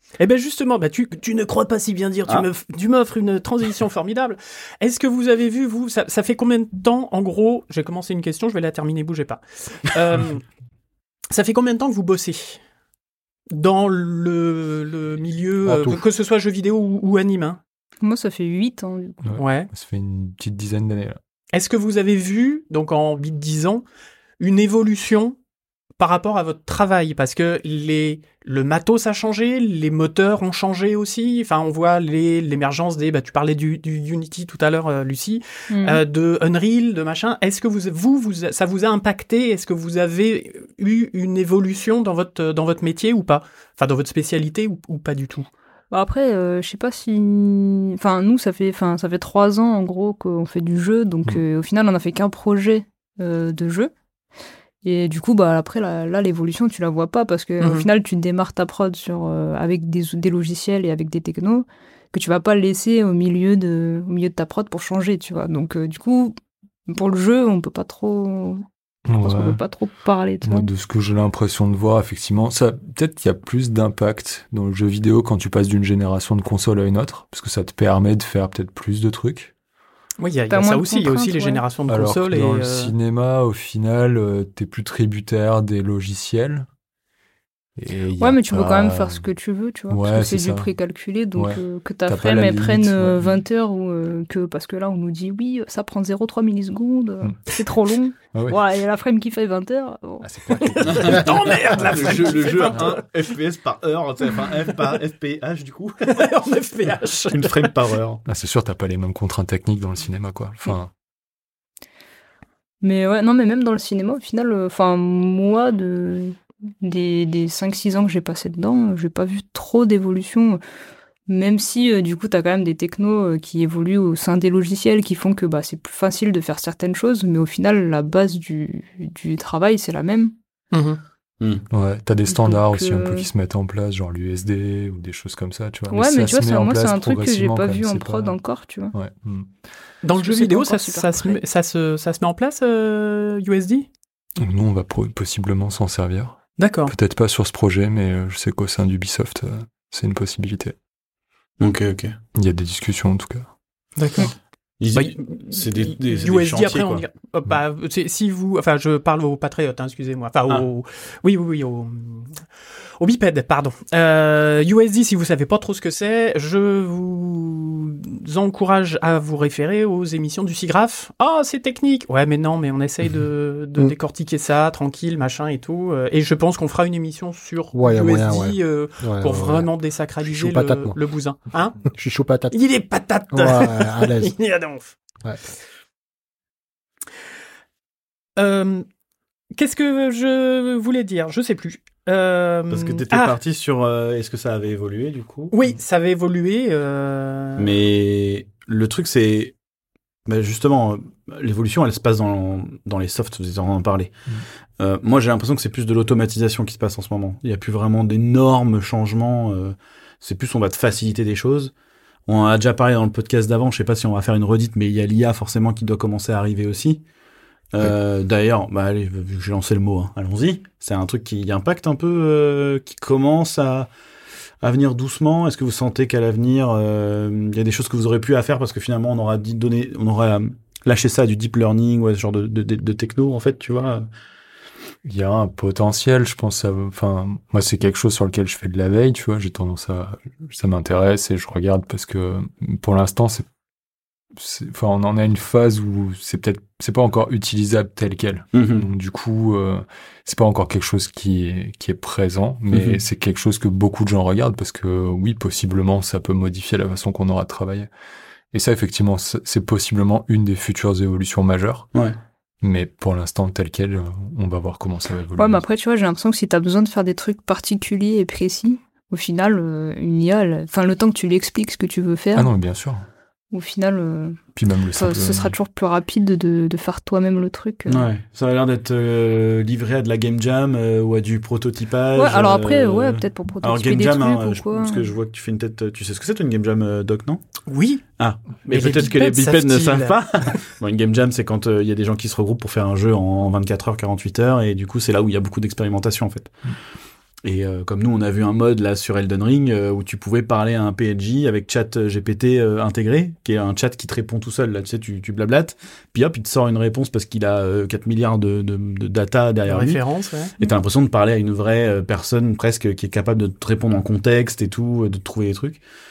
Eh ben justement, bah tu, tu ne crois pas si bien dire, tu Ah. me f- tu m'offres une transition formidable. Est-ce que vous avez vu, vous, ça, ça fait combien de temps, en gros, j'ai commencé une question, je vais la terminer, bougez pas. Euh, ça fait combien de temps que vous bossez dans le, le milieu, euh, que ce soit jeu vidéo ou, ou anime hein? Moi, ça fait 8 ans. du coup. Ouais. Ouais. Ça fait une petite dizaine d'années là. Est-ce que vous avez vu, donc en 8-10 ans, une évolution par rapport à votre travail Parce que les, le matos a changé, les moteurs ont changé aussi. Enfin, on voit les- l'émergence des... Bah, tu parlais du, du Unity tout à l'heure, euh, Lucie, Mhm. euh, de Unreal, de machin. Est-ce que vous, vous, vous, ça vous a impacté? Est-ce que vous avez eu une évolution dans votre, dans votre métier ou pas? Enfin, dans votre spécialité ou, ou pas du tout? Bah après, euh, je sais pas si. Enfin, nous, ça fait, enfin, ça fait 3 ans en gros qu'on fait du jeu, donc Mhm. euh, au final, on a fait qu'un projet euh, de jeu. Et du coup, bah après, là, l'évolution, tu la vois pas parce que au Mhm. final, tu démarres ta prod sur, euh, avec des, des logiciels et avec des technos que tu vas pas laisser au milieu de, au milieu de ta prod pour changer, tu vois. Donc, euh, du coup, pour le jeu, on peut pas trop. Je pense qu'on Ouais. peut pas trop parler de. Moi, de ce que j'ai l'impression de voir, effectivement, ça, peut-être qu'il y a plus d'impact dans le jeu vidéo quand tu passes d'une génération de console à une autre, parce que ça te permet de faire peut-être plus de trucs. Oui, il y a, il y a ça aussi. Il y a aussi les ouais. générations de Alors consoles que et... dans le euh, cinéma, au final, euh, t'es plus tributaire des logiciels. Et Ouais, mais tu peux quand même faire ce que tu veux, tu vois. Ouais, parce que c'est du précalculé, donc Ouais. euh, que ta frame, elle prenne euh, ouais. 20 heures ou euh, que. Parce que là, on nous dit oui, ça prend 0,3 millisecondes, euh, Mm. c'est trop long. Ah ouais. Il y a la frame qui fait 20 heures. bon. Ah, c'est Oh merde, la le frame jeu, qui le jeu à 1 FPS par heure, enfin F par FPH du coup. en FPH. Une frame par heure. Ah, c'est sûr, t'as pas les mêmes contraintes techniques dans le cinéma, quoi. Enfin, Mais ouais, non, mais même dans le cinéma, au final, euh, enfin, moi, de, des, des 5-6 ans que j'ai passé dedans, euh, j'ai pas vu trop d'évolution. Même si, euh, du coup, t'as quand même des technos euh, qui évoluent au sein des logiciels qui font que bah, c'est plus facile de faire certaines choses, mais au final, la base du, du travail, c'est la même. Mhm. Ouais, t'as des standards Donc, aussi un peu qui se mettent en place, genre l'USD ou des choses comme ça, tu vois. Ouais, mais, ça tu vois, se met ça, en moi, c'est place un truc que j'ai pas vu en prod pas- encore, tu vois. Ouais. hmm. Dans le Je jeu vidéo, ça, ça, se met, ça, se, ça se met en place, euh, USD Donc nous, on va possiblement s'en servir. D'accord. Peut-être pas sur ce projet, mais euh, je sais qu'au sein d'Ubisoft, euh, c'est une possibilité. Ok, ok. Il y a des discussions en tout cas. D'accord. Bah, c'est des, des, c'est des USD après on dirait- euh, bah, c'est- si vous enfin je parle aux patriotes hein, excusez-moi enfin Ah. au oui oui oui au au bipède pardon euh, USD si vous savez pas trop ce que c'est je vous encourage à vous référer aux émissions du SIGRAPH ah c'est technique ouais mais non mais on essaye de, de Mm. décortiquer ça tranquille machin et tout euh, et je pense qu'on fera une émission sur Ouais, y USD moyen, ouais. euh, Ouais, pour vraiment désacraliser le, patate, moi. le bousin hein Je suis chaud patate. il est patate Ouais, à l'aise. Ouais. Euh, Qu'est-ce que je voulais dire? Je sais plus. Euh, Parce que t'étais ah, parti sur euh, est-ce que ça avait évolué du coup? Oui, ça avait évolué. euh, Mais le truc, c'est. bah, justement, l'évolution, elle se passe dans, dans les softs, vous en parlé. Mm. Euh, moi, j'ai l'impression que c'est plus de l'automatisation qui se passe en ce moment. Il n'y a plus vraiment d'énormes changements. euh, c'est plus, on va te faciliter des choses. On en a déjà parlé dans le podcast d'avant, je sais pas si on va faire une redite, mais il y a l'IA forcément qui doit commencer à arriver aussi. Euh, D'ailleurs, bah allez, vu que j'ai lancé le mot, hein, allons-y. C'est un truc qui impacte un peu, euh, qui commence à, à venir doucement. Est-ce que vous sentez qu'à l'avenir, euh, il y a des choses que vous aurez pu à faire parce que finalement on aura dit donné, on aura lâché ça à du deep learning ou à ce genre de, de, de- de techno en fait, tu vois? Il y a un potentiel, je pense. Enfin, moi, c'est quelque chose sur lequel je fais de la veille, tu vois. J'ai tendance à, ça m'intéresse et je regarde parce que pour l'instant, c'est, enfin, on en a une phase où c'est peut-être, c'est pas encore utilisable tel quel. Donc, du coup, euh, c'est pas encore quelque chose qui est, qui est présent, mais Mhm. c'est quelque chose que beaucoup de gens regardent parce que oui, possiblement, ça peut modifier la façon qu'on aura de travailler. Et ça, effectivement, c'est c'est possiblement une des futures évolutions majeures. Ouais. Mais pour l'instant, tel quel, euh, on va voir comment ça va évoluer. Ouais, mais après, tu vois, j'ai l'impression que si t'as besoin de faire des trucs particuliers et précis, au final, euh, une IA, enfin, le temps que tu lui expliques ce que tu veux faire, Ah non, mais bien sûr. Au final, euh, Puis même le ça- simple... ce sera toujours plus rapide de, de faire toi-même le truc. euh. Ouais, ça a l'air d'être euh, livré à de la game jam euh, ou à du prototypage. Ouais, alors après, euh, ouais, peut-être pour Alors prototyper game des jam, trucs hein, ou je- quoi. parce que je vois que tu fais une tête. Tu sais ce que c'est toi, une game jam, euh, Doc, non? Oui. Ah, Mais peut-être que les bipèdes bipèdes ne savent pas. bon, une game jam, c'est quand euh, il y a des gens qui se regroupent pour faire un jeu en 24 heures, 48 heures, et du coup, c'est là où il y a beaucoup d'expérimentation en fait. Mm. Et euh, comme nous, on a vu un mode là sur Elden Ring euh, où tu pouvais parler à un PNJ avec chat euh, GPT euh, intégré, qui est un chat qui te répond tout seul. Là, tu sais, tu, tu blablates, puis hop, il te sort une réponse parce qu'il a euh, 4 milliards de, de, de data derrière lui. référence, ouais. Et t'as l'impression de parler à une vraie personne presque qui est capable de te répondre en contexte et tout, de te trouver des trucs.